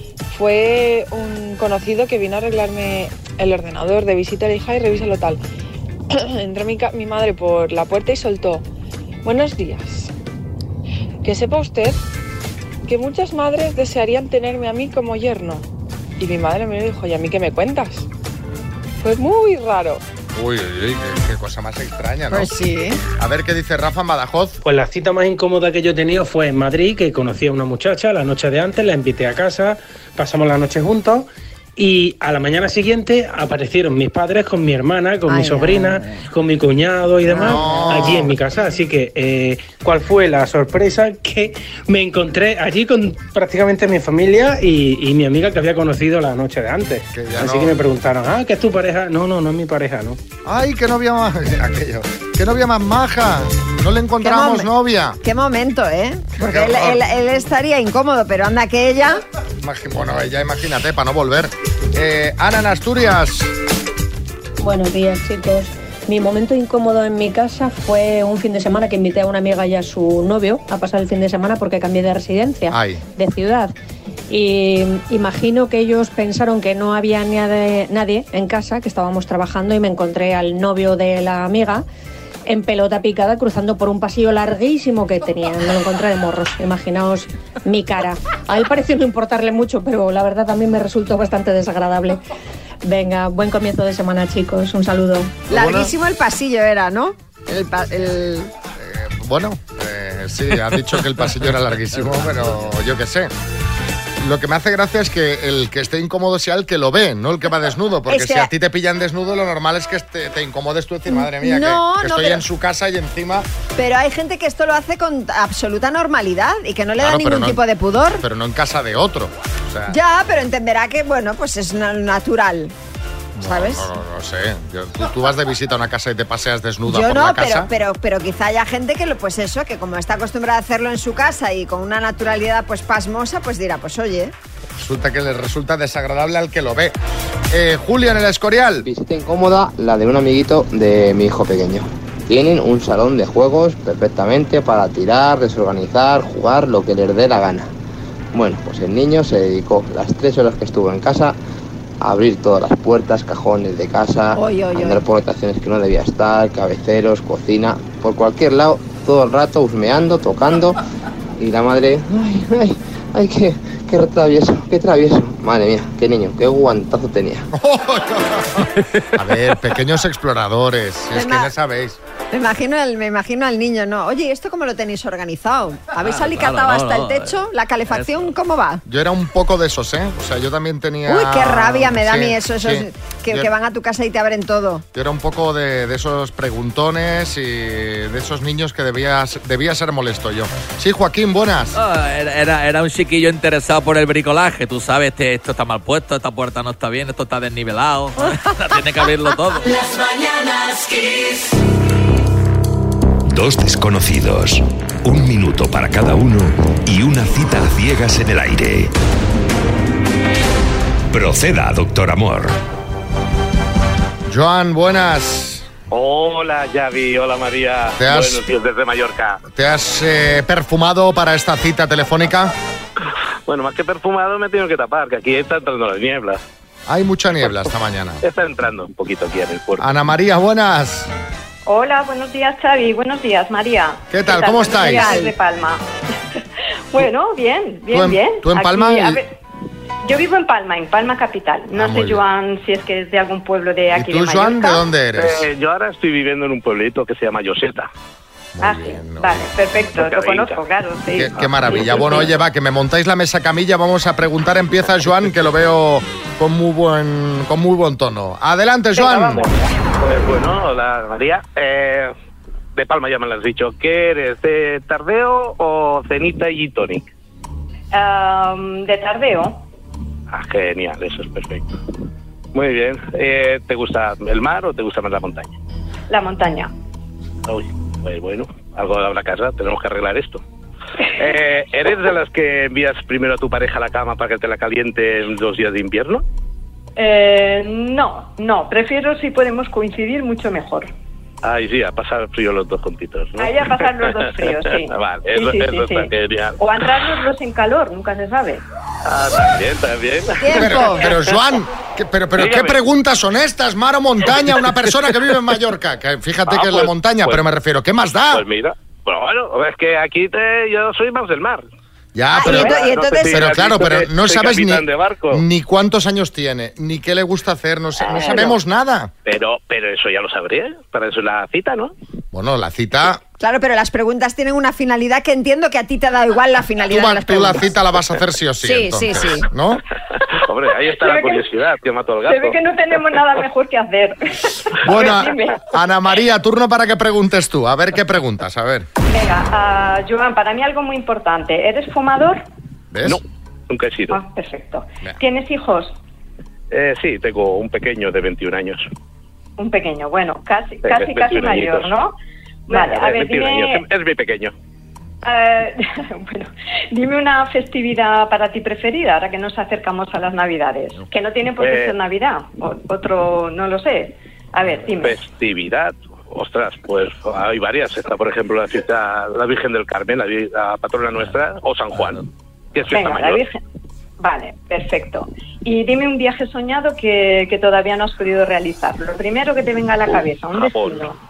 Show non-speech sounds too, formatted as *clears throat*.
fue un conocido que vino a arreglarme el ordenador de visita. Le dije, ay, revísalo tal. *clears throat* Entró mi, ca- mi madre por la puerta y soltó, buenos días. Que sepa usted que muchas madres desearían tenerme a mí como yerno. Y mi madre me dijo, ¿y a mí qué me cuentas? Fue muy raro. Uy, uy, uy, qué, qué cosa más extraña, ¿no? Pues sí. A ver qué dice Rafa en Badajoz. Pues la cita más incómoda que yo he tenido fue en Madrid, que conocí a una muchacha la noche de antes, la invité a casa, pasamos la noche juntos y a la mañana siguiente aparecieron mis padres con mi hermana, con mi Ay, sobrina, con mi cuñado y demás aquí en mi casa. Así que, eh, ¿cuál fue la sorpresa que me encontré allí con prácticamente mi familia y, y mi amiga que había conocido la noche de antes? Que ya Así no- que me preguntaron, ah, ¿que es tu pareja? No, no, no es mi pareja, no. Ay, qué novia más *laughs* aquello. Qué novia más maja. No le encontramos momen- novia. Qué momento, ¿eh? Porque Qué él, horror. él- él estaría incómodo, pero anda que ella... Imagi- Bueno, ya imagínate para no volver. Eh, Ana en Asturias. Buenos días, chicos. Mi momento incómodo en mi casa fue un fin de semana que invité a una amiga y a su novio a pasar el fin de semana porque cambié de residencia, Ay. de ciudad. Y mm, imagino que ellos pensaron que no había ni ade- nadie en casa, que estábamos trabajando y me encontré al novio de la amiga en pelota picada cruzando por un pasillo larguísimo que tenía. Me lo encontré de morros, imaginaos mi cara. A él pareció no importarle mucho, pero la verdad también me resultó bastante desagradable. Venga, buen comienzo de semana, chicos. Un saludo. Larguísimo el pasillo era, ¿no? El pa- el- Bueno, eh, sí, ha dicho que el pasillo era larguísimo, pero yo qué sé. Lo que me hace gracia es que el que esté incómodo sea el que lo ve, no el que va desnudo. Porque Es que- si a ti te pillan desnudo, lo normal es que te, te incomodes tú y decir, madre mía, que- No, que, no, estoy pero- en su casa y encima. Pero hay gente que esto lo hace con absoluta normalidad y que no le Claro, da pero ningún no- tipo de pudor. Pero no en casa de otro. O sea, Ya, pero entenderá que, bueno, pues es na- natural. ¿sabes? No, no, no sé. Yo- tú, tú vas de visita a una casa y te paseas desnuda Yo por no, la pero, casa. pero, pero quizá haya gente que, lo, pues eso, que como está acostumbrada a hacerlo en su casa y con una naturalidad pues pasmosa, pues dirá, pues oye, Resulta que le resulta desagradable al que lo ve. Eh, Julia en el Escorial. Visita incómoda la de un amiguito de mi hijo pequeño. Tienen un salón de juegos perfectamente para tirar, desorganizar, jugar lo que les dé la gana. Bueno, pues el niño se dedicó las tres horas que estuvo en casa a abrir todas las puertas, cajones de casa, Oy, oy, oy. andar por habitaciones que no debía estar, cabeceros, cocina, por cualquier lado, todo el rato husmeando, tocando y la madre, ay, ay, ay, qué, qué travieso, qué travieso. Madre mía, qué niño, qué guantazo tenía. A ver, pequeños exploradores. si Es que Venga. ya sabéis. me imagino, al- me imagino al niño, ¿no? Oye, ¿y ¿esto cómo lo tenéis organizado? ¿Habéis Ah, alicatado claro, no, hasta no, el techo? ¿La calefacción cómo va? Yo era un poco de esos, ¿eh? O sea, yo también tenía. Uy, qué rabia me da a Sí, mí eso, esos sí. que, Yo- que van a tu casa y te abren todo. Yo era un poco de, de esos preguntones y de esos niños que debías, debía ser molesto yo. Sí, Joaquín, buenas. Ah, era, era- era un chiquillo interesado por el bricolaje. Tú sabes, este- esto está mal puesto, esta puerta no está bien, esto está desnivelado. *laughs* Tiene que abrirlo todo. Las mañanas Kiss. Dos desconocidos, un minuto para cada uno y una cita a ciegas en el aire. Proceda, doctor Amor. Joan, buenas. Hola Xavi, hola María. Te has- Buenos días desde Mallorca. ¿Te has eh, perfumado para esta cita telefónica? Bueno, más que perfumado me he tenido que tapar, que aquí está entrando las nieblas. Hay mucha niebla esta mañana. Está entrando un poquito aquí en el puerto. Ana María, buenas. Hola, buenos días Xavi, buenos días María. ¿Qué tal? ¿Cómo Buenos estáis? días desde Palma. *laughs* bueno, bien, bien, ¿Tú en- bien. tú en Palma a y- ver, yo vivo en Palma, en Palma capital. No Ah, muy sé, bien. Joan, si es que es de algún pueblo de aquí de Mallorca. Eh, yo ahora estoy viviendo en un pueblito que se llama Yoseta. ah, sí, vale, perfecto, lo conozco, claro, sí. Qué, qué maravilla. Bueno, oye, va, que me montáis la mesa camilla. Vamos a preguntar. Empieza Joan, que lo veo con muy buen, con muy buen tono. Adelante, Joan. Pues bueno, hola María. Eh, de Palma ya me lo has dicho. ¿Qué eres? ¿De tardeo o cenita y gin tonic? Am, de tardeo. Ah, genial, eso es perfecto. Muy bien. Eh, ¿Te gusta el mar o te gusta más la montaña? La montaña. Uy, pues bueno, algo de la casa, tenemos que arreglar esto. Eh, ¿Eres de las que envías primero a tu pareja a la cama para que te la caliente en los días de invierno? Eh, no, no, prefiero si podemos coincidir mucho mejor. Ay, sí, a pasar frío los dos juntitos, ¿no? Ahí a pasar los dos fríos, sí. *laughs* Vale, Sí, eso, sí, sí, eso sí. está genial. O entrar los dos en calor, nunca se sabe. Ah, también, también. Pero, pero, Joan, ¿qué- pero, pero ¿qué Dígame. preguntas son estas? Mar o montaña, *laughs* una persona que vive en Mallorca. Que fíjate Ah, que es la pues- montaña, pues- pero me refiero, ¿qué más da? Pues mira, bueno, bueno, es que aquí te, yo soy más del mar. Ya, Ah, pero, y ento- y pero entonces- pero Sí, claro, has visto pero que no soy sabes ni, capitán de barco. ni cuántos años tiene, ni qué le gusta hacer, no, sa- no Claro. sabemos nada. Pero, pero eso ya lo sabré, para eso es la cita, ¿no? Bueno, la cita, Claro, pero las preguntas tienen una finalidad que entiendo que a ti te da igual la tú, finalidad va- de las tú la preguntas. cita la vas a hacer sí o sí. Sí, entonces, sí, sí. ¿No? *laughs* Hombre, ahí está la curiosidad que mató al Se ve gato. que no tenemos nada mejor que hacer. *laughs* Bueno, A ver, dime. Ana María, turno para que preguntes tú. A ver qué preguntas, a ver. Venga, ah, Joan, para mí algo muy importante. ¿Eres fumador? ¿Ves? No, nunca he sido. Ah, perfecto. ¿Tienes hijos? Eh, sí, tengo un pequeño de 21 años. Un pequeño, bueno, casi, Venga, casi, casi 21 mayor, añitos. ¿no? Vale, a Venga, de ver, 21 dime, años. Es mi pequeño. eh, *laughs* bueno, dime una festividad para ti preferida, ahora que nos acercamos a las Navidades. Que no tiene por qué Eh. ser Navidad, o- otro, no lo sé. A ver, dime. Festividad. Ostras, pues hay varias. Está, por ejemplo, la fiesta la Virgen del Carmen, la, vi- la patrona nuestra, o San Juan, que es fiesta Venga, la mayor. Virgen. Vale, perfecto. Y dime un viaje soñado que, que todavía no has podido realizar. Lo primero que te venga a la cabeza, un Japón. destino.